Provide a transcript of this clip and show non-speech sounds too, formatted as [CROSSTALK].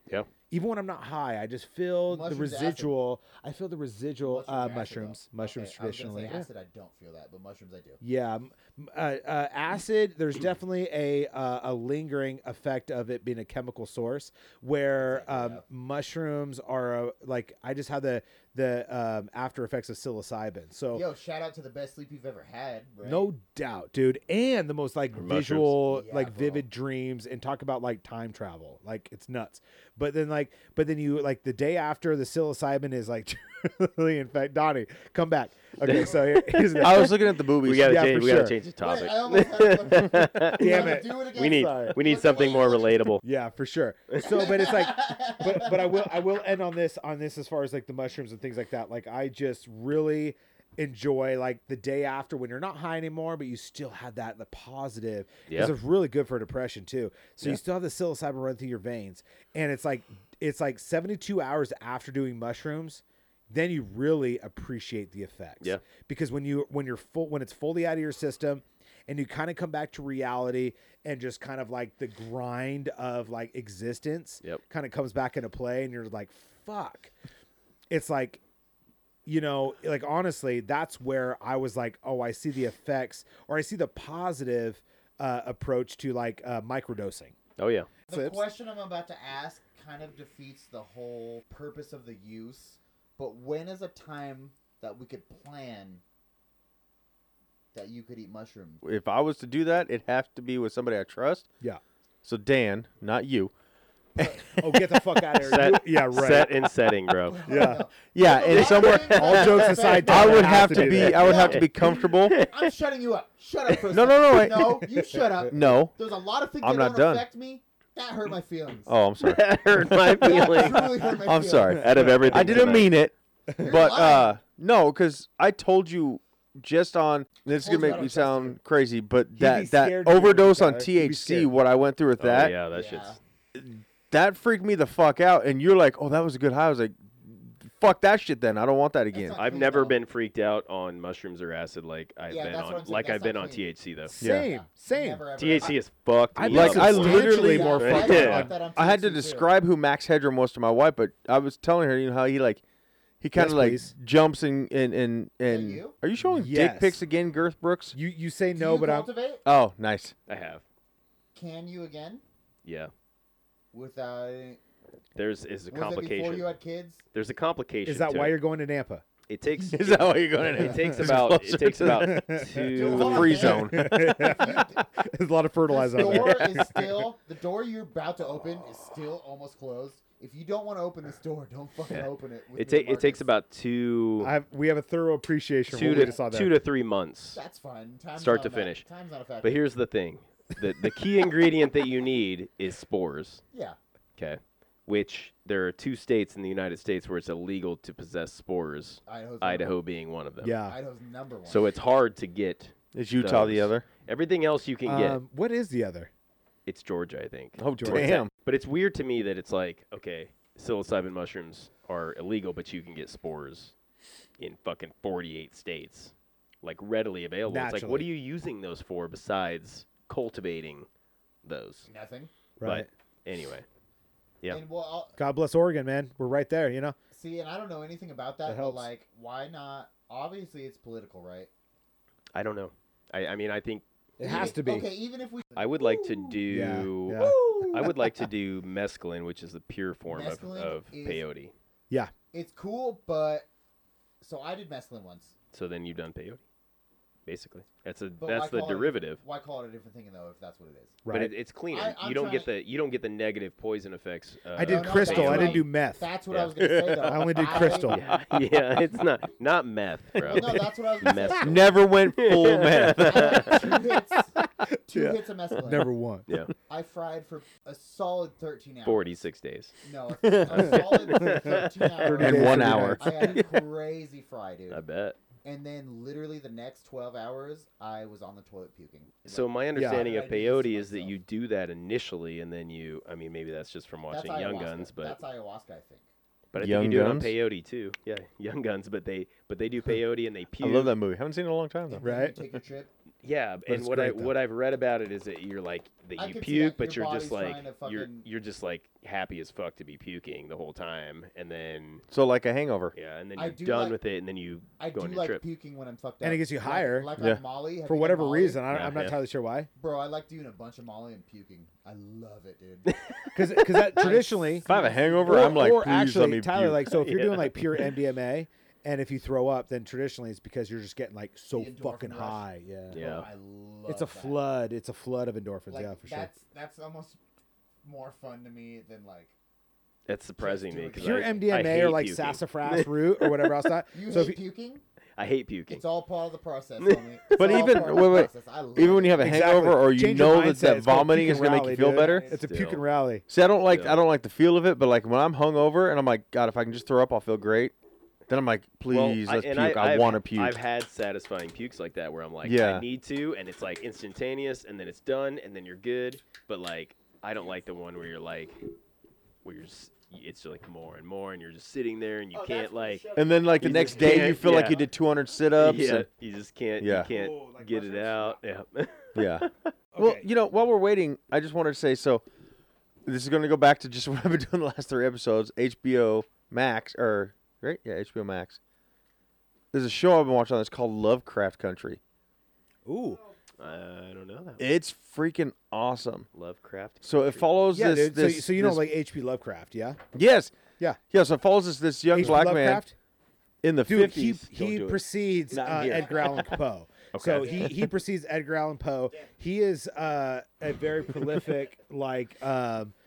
Yeah. Even when I'm not high, I just feel the Mushrooms acid. residual. I feel the residual Mushrooms uh, are acid, mushrooms. though. Mushrooms Okay, traditionally. yeah. I was gonna say acid, I don't feel that, but mushrooms, I do. Yeah, m- m- uh, uh, acid. There's definitely a uh, a lingering effect of it being a chemical source, where Exactly, um, mushrooms are uh, like I just have the the um, after effects of psilocybin. So Yo, shout out to the best sleep you've ever had. Right? Oh. no doubt, dude. And the most like mushrooms. visual, Yeah, like bro. vivid dreams, and talk about like time travel. Like it's nuts. But then like, but then you like the day after the psilocybin is like, [LAUGHS] truly. In fact, Donnie, come back. Okay, so here- here's the, [LAUGHS] I was looking at the boobies. We gotta Yeah, change. for We gotta sure. change the Wait, topic. I [LAUGHS] almost [LAUGHS] had it. [LAUGHS] damn Let's it. Do it again. we need sorry. we need Look at something what [LAUGHS] more you did. relatable. Yeah, for sure. So, but it's like, but but I will I will end on this on this as far as like the mushrooms and things like that. Like I just really enjoy like the day after when you're not high anymore, but you still have that the positive because Yeah. it's really good for depression too. So you still have the psilocybin run through your veins, and it's like it's like 72 hours after doing mushrooms. Then you really appreciate the effects. Yeah. Because when you when you're full when it's fully out of your system, and you kind of come back to reality and just kind of like the grind of like existence Yep. kind of comes back into play and you're like fuck it's like you know like honestly that's where i was like oh i see the effects or i see the positive uh, approach to like uh, microdosing Oh yeah, The Slips. question I'm about to ask kind of defeats the whole purpose of the use, but when is a time that we could plan that you could eat mushroom? If I was to do that, it'd have to be with somebody I trust. yeah So Dan, not you. oh get the fuck out of here Set- You- yeah right set and setting, bro. [LAUGHS] yeah Yeah, [LAUGHS] Uh, and [LAUGHS] somewhere all jokes aside [LAUGHS] I Tyler would has have to do be. that. I would have to [LAUGHS] be comfortable. I'm shutting you up. Shut up. For a No, second. no, no, wait. No, you shut up. No. There's a lot of things I'm that not don't done. affect me. That hurt my feelings. Oh, [LAUGHS] I'm sorry. that hurt my That [LAUGHS] feelings. really hurt my I'm feelings. sorry. Out of everything, I didn't tonight. mean it, [LAUGHS] but lying. uh, no, because I told you just on. This is told you I gonna make don't me trust sound crazy, but be that scared that to do it, overdose on Tyler. He'd be THC, scared. what I went through with Oh, that, yeah, that Yeah. shit's that freaked me the fuck out. And you're like, "Oh, that was a good high." I was like, "Fuck that shit." Then I don't want that again. not- I've Please never don't. been freaked out on mushrooms or acid like I've Yeah, been that's what on I'm saying. like That's I've been not on clean. THC though. same Yeah. same Never, ever. THC is fucked. I me like- up. I Like, literally Yeah, more I fucked up. got that on I had to THC too. describe who Max Hedrum was to my wife, but I was telling her, you know, how he like, he kind of Yes, like please. jumps and and and and. you? Are you showing Yes. dick pics again, Girth Brooks? you you say Do no you but i'm cultivate? Oh, nice. I have. Can you again? uh, Yeah. Without There's is a was it before you complication. had kids? There's a complication. is that to why it. you're going to nampa It takes. [LAUGHS] Is that why you're going it to [LAUGHS] takes about. It takes [LAUGHS] about two. The free Yeah. zone? there's a lot of This fertilizer on there door is still the door you're about to open is still almost closed. If you don't want to open this door, don't fucking Yeah. open it. with It your takes. It takes markers. about two. I have, we have a thorough appreciation Two for what we just saw to there. two to three months. That's fine. Time's Start not to a fact- finish. Time's not a factor. But here's the thing. The [LAUGHS] the key ingredient that you need is spores. yeah, Okay. Which there are two states in the United States where it's illegal to possess spores. Idaho's Idaho being one of them. yeah. Idaho's number one. So it's hard to get. Is Utah the those. other? Everything else you can get. Um, what is the other? It's Georgia, I think. Oh, Georgia. damn. But it's weird to me that it's like, okay, psilocybin mushrooms are illegal, but you can get spores in fucking 48 states, like readily available. It's like, what Naturally. are you using those for besides cultivating those? nothing. Right. But anyway, Yeah. And well, I'll- God bless Oregon, man. We're right there, you know. see, and I don't know anything about that, That but helps. like, why not? Obviously, it's political, right? I don't know. I, I mean, I think It has to be. Okay, even if we. I would like to do. Yeah, yeah. I [LAUGHS] would like to do mescaline, which is the pure form of, Mescaline of is- peyote. It's cool, but so I did mescaline once. So then you've done peyote, basically. That's a But why that's the call it- derivative. Why call it a different thing though, if that's what it is? But Right. it, it's cleaner. I- I'm you don't get trying the you don't get the negative poison effects. Uh, I did no, crystal. that's I didn't [LAUGHS] right. do meth. That's what Yeah. I was gonna say [LAUGHS] though. I only did crystal. yeah, [LAUGHS] yeah, it's not not meth, bro. Well, Oh, no, that's what I was gonna Meth. say. Never went full I meth. had two [LAUGHS] hits, two Yeah. hits of mescaline. Never won. [LAUGHS] yeah, I fried for a solid 13 hours. forty six days. No, a, a solid 13 [LAUGHS] hours. And days, one 30 hour. nights. I had [LAUGHS] a crazy fry, dude. I bet. And then literally the next 12 hours, I was on the toilet puking. So my understanding Yeah. of peyote is that Myself. you do that initially, and then you. I mean, maybe that's just from That's watching Young ayahuasca. Guns, but that's ayahuasca, I think. but I Young think you do Guns? it on peyote too. Yeah, Young Guns, but they but they do peyote and they I puke. love that movie. Haven't seen it in a long time And though. then you Right. Take your trip. Yeah, and it's what I great, though. what I've read about it is that you're like that I you could see puke, that. but Your you're just body's like trying to you're fucking- you're just like happy as fuck to be puking the whole time, and then So like a hangover. yeah, and then I you're do done like- with it, and then you I go do on your like trip. puking when I'm fucked up. And it gets you Like- higher. Like, Yeah. on Molly. Have For you done whatever Molly? reason, I, Yeah, I'm not yeah. entirely sure [LAUGHS] why. Bro, I like doing a bunch of Molly and puking. I love it, dude. Because [LAUGHS] that traditionally, If I have a hangover, or, I'm like, or please actually, let me Tyler, puke. like, so if you're Yeah. doing like pure MDMA, and if you throw up, then traditionally it's because you're just getting like so The endorphin fucking rush. high. Yeah, [LAUGHS] Yeah. I love it's a that. flood. It's a flood of endorphins. Like, yeah, for sure. that's, That's almost more fun to me than like. That's surprising do me it. because Pure I, I MDMA hate or like puking. [LAUGHS] sassafras root or whatever [LAUGHS] else. That You so if hate you- puking? I hate puking. It's all part of the [LAUGHS] process. homie. It's [LAUGHS] But all even- part of the wait, wait. process. I love Even when you have a [LAUGHS] Exactly. [LAUGHS] hangover or you Change your know that mindset. that It's called vomiting puke is and gonna make you rally, feel dude. better. It's a Still. puke and rally. See, I don't like Yeah. I don't like the feel of it, but like when I'm hungover and I'm like, God, if I can just throw up, I'll feel great. Then I'm like, Well, please, I- let's and puke. I, I've- want to puke. I've had satisfying pukes like that where I'm like, Yeah. I need to, and it's like instantaneous, and then it's done, and then you're good. But like, I don't like the one where you're like, where you're, s- it's like more and more, and you're just sitting there Oh, and you can't like, and then like the You next just day, can't- you feel like yeah. you did 200 sit-ups. yeah, and- you just can't, Yeah. you can't Oh, get it out. [LAUGHS] [LAUGHS] Yeah. yeah. Well, you know, while we're waiting, I just wanted to say so. This is going to go back to just [LAUGHS] what I've been doing the last three episodes. HBO Max, or right? Yeah, HBO Max. There's a show I've been watching that's called Lovecraft Country. Ooh, I don't know that. It's freaking awesome. Lovecraft. So it follows yeah, this. dude. this so, so you this, know, like H.P. Lovecraft, yeah. yes, Yeah. yeah. So it follows this this young H.P. black man Lovecraft? in the Dude, 50s. he, he Don't do it. precedes Not uh, here. Edgar Allan [LAUGHS] Poe. So he, he precedes Edgar Allan Poe. He is uh, a very prolific, [LAUGHS] like, um,